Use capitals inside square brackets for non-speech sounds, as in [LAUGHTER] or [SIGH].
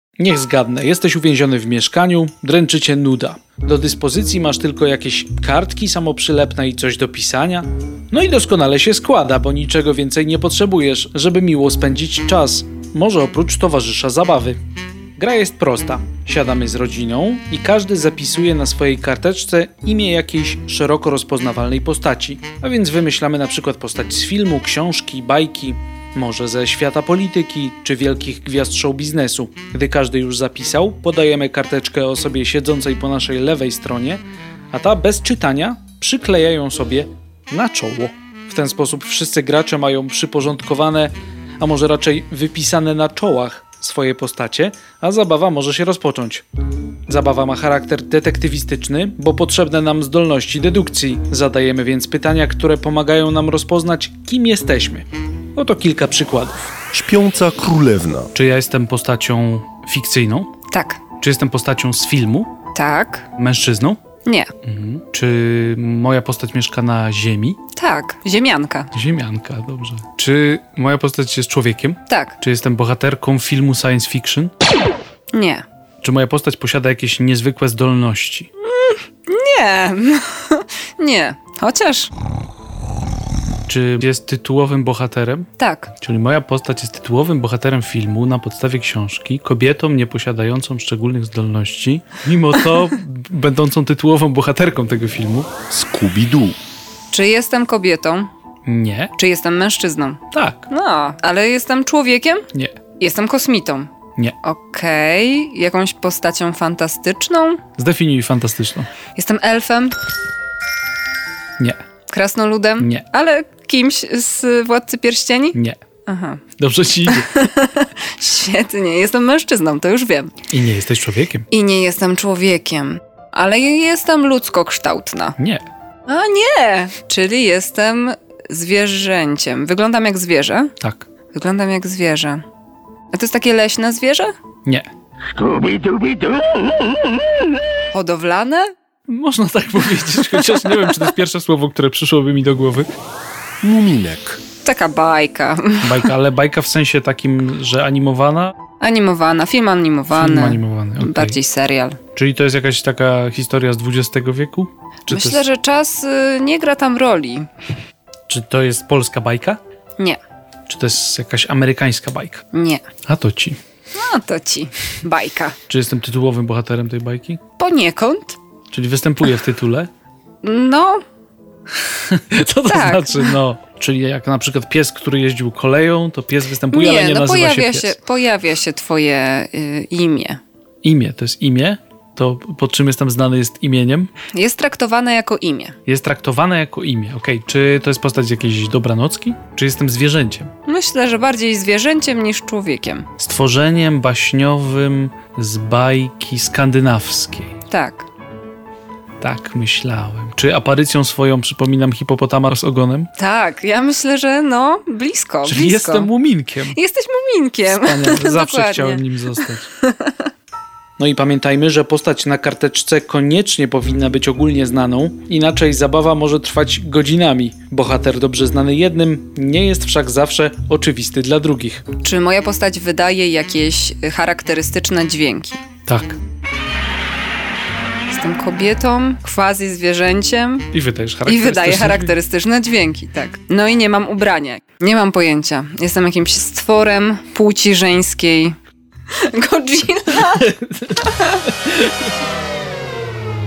Niech zgadnę, jesteś uwięziony w mieszkaniu, dręczy cię nuda. Do dyspozycji masz tylko jakieś kartki samoprzylepne i coś do pisania. No i doskonale się składa, bo niczego więcej nie potrzebujesz, żeby miło spędzić czas. Może oprócz towarzysza zabawy. Gra jest prosta. Siadamy z rodziną i każdy zapisuje na swojej karteczce imię jakiejś szeroko rozpoznawalnej postaci. A więc wymyślamy na przykład postać z filmu, książki, bajki, może ze świata polityki czy wielkich gwiazd show biznesu. Gdy każdy już zapisał, podajemy karteczkę osobie siedzącej po naszej lewej stronie, a ta bez czytania przykleja ją sobie na czoło. W ten sposób wszyscy gracze mają przyporządkowane, a może raczej wypisane na czołach swoje postacie, a zabawa może się rozpocząć. Zabawa ma charakter detektywistyczny, bo potrzebne nam zdolności dedukcji. Zadajemy więc pytania, które pomagają nam rozpoznać, kim jesteśmy. Oto kilka przykładów. Śpiąca królewna. Czy ja jestem postacią fikcyjną? Tak. Czy jestem postacią z filmu? Tak. Mężczyzną? Nie. Mhm. Czy moja postać mieszka na Ziemi? Tak. Ziemianka. Ziemianka, dobrze. Czy moja postać jest człowiekiem? Tak. Czy jestem bohaterką filmu science fiction? Nie. Czy moja postać posiada jakieś niezwykłe zdolności? Nie. [LAUGHS] nie. Chociaż. Czy jest tytułowym bohaterem? Tak. Czyli moja postać jest tytułowym bohaterem filmu na podstawie książki, kobietą nieposiadającą szczególnych zdolności, mimo to będącą tytułową bohaterką tego filmu? Scooby-Doo. Czy jestem kobietą? Nie. Czy jestem mężczyzną? Tak. No, ale jestem człowiekiem? Nie. Jestem kosmitą. Nie. Okej. Jakąś postacią fantastyczną? Zdefiniuj fantastyczną. Jestem elfem? Nie. Krasnoludem? Nie. Ale kimś z Władcy Pierścieni? Nie. Aha. Dobrze ci idzie. Świetnie. Jestem mężczyzną, to już wiem. I nie jesteś człowiekiem. I nie jestem człowiekiem. Ale jestem ludzkokształtna. Nie. A nie! Czyli jestem zwierzęciem. Wyglądam jak zwierzę. Tak. Wyglądam jak zwierzę. A to jest takie leśne zwierzę? Nie. Hodowlane? Można tak [LAUGHS] powiedzieć, chociaż nie wiem, czy to jest pierwsze słowo, które przyszłoby mi do głowy. Muminek. Taka bajka. [LAUGHS] Bajka, ale bajka w sensie takim, że animowana? Animowana, film animowany. Film animowany. okej. Bardziej serial. Czyli to jest jakaś taka historia z XX wieku? Czy Myślę, to jest, że czas y, nie gra tam roli. Czy to jest polska bajka? Nie, Czy to jest jakaś amerykańska bajka? nie. A to ci. No to ci. Bajka. Czy jestem tytułowym bohaterem tej bajki? Poniekąd? Czyli występuję w [LAUGHS] tytule? No, Co to Tak. znaczy, no? Czyli jak na przykład pies, który jeździł koleją, to pies występuje, ale nie, nie no nazywa pojawia się się, pies. pojawia się twoje y, imię. Imię, to jest imię, to pod czym jestem znany jest imieniem. Jest traktowane jako imię. Jest traktowane jako imię, okej. Czy to jest postać jakiejś dobranocki? Czy jestem zwierzęciem? Myślę, że bardziej zwierzęciem niż człowiekiem. Stworzeniem baśniowym z bajki skandynawskiej. Tak. Tak myślałem. Czy aparycją swoją przypominam hipopotama z ogonem? Tak, ja myślę, że no, blisko. Czyli blisko. jestem [LAUGHS] muminkiem. Jesteś muminkiem. [LAUGHS] Wspaniale, zawsze Dokładnie. chciałem nim [LAUGHS] zostać. No i pamiętajmy, że postać na karteczce koniecznie powinna być ogólnie znaną, inaczej zabawa może trwać godzinami. Bohater dobrze znany jednym nie jest wszak zawsze oczywisty dla drugich. Czy moja postać wydaje jakieś charakterystyczne dźwięki? Tak. Jestem kobietą, quasi zwierzęciem I wydajesz i charakterystyczny. wydaje charakterystyczne dźwięki, tak. No i nie mam ubrania. Nie mam pojęcia. Jestem jakimś stworem płci żeńskiej. [LAUGHS] Godzilla.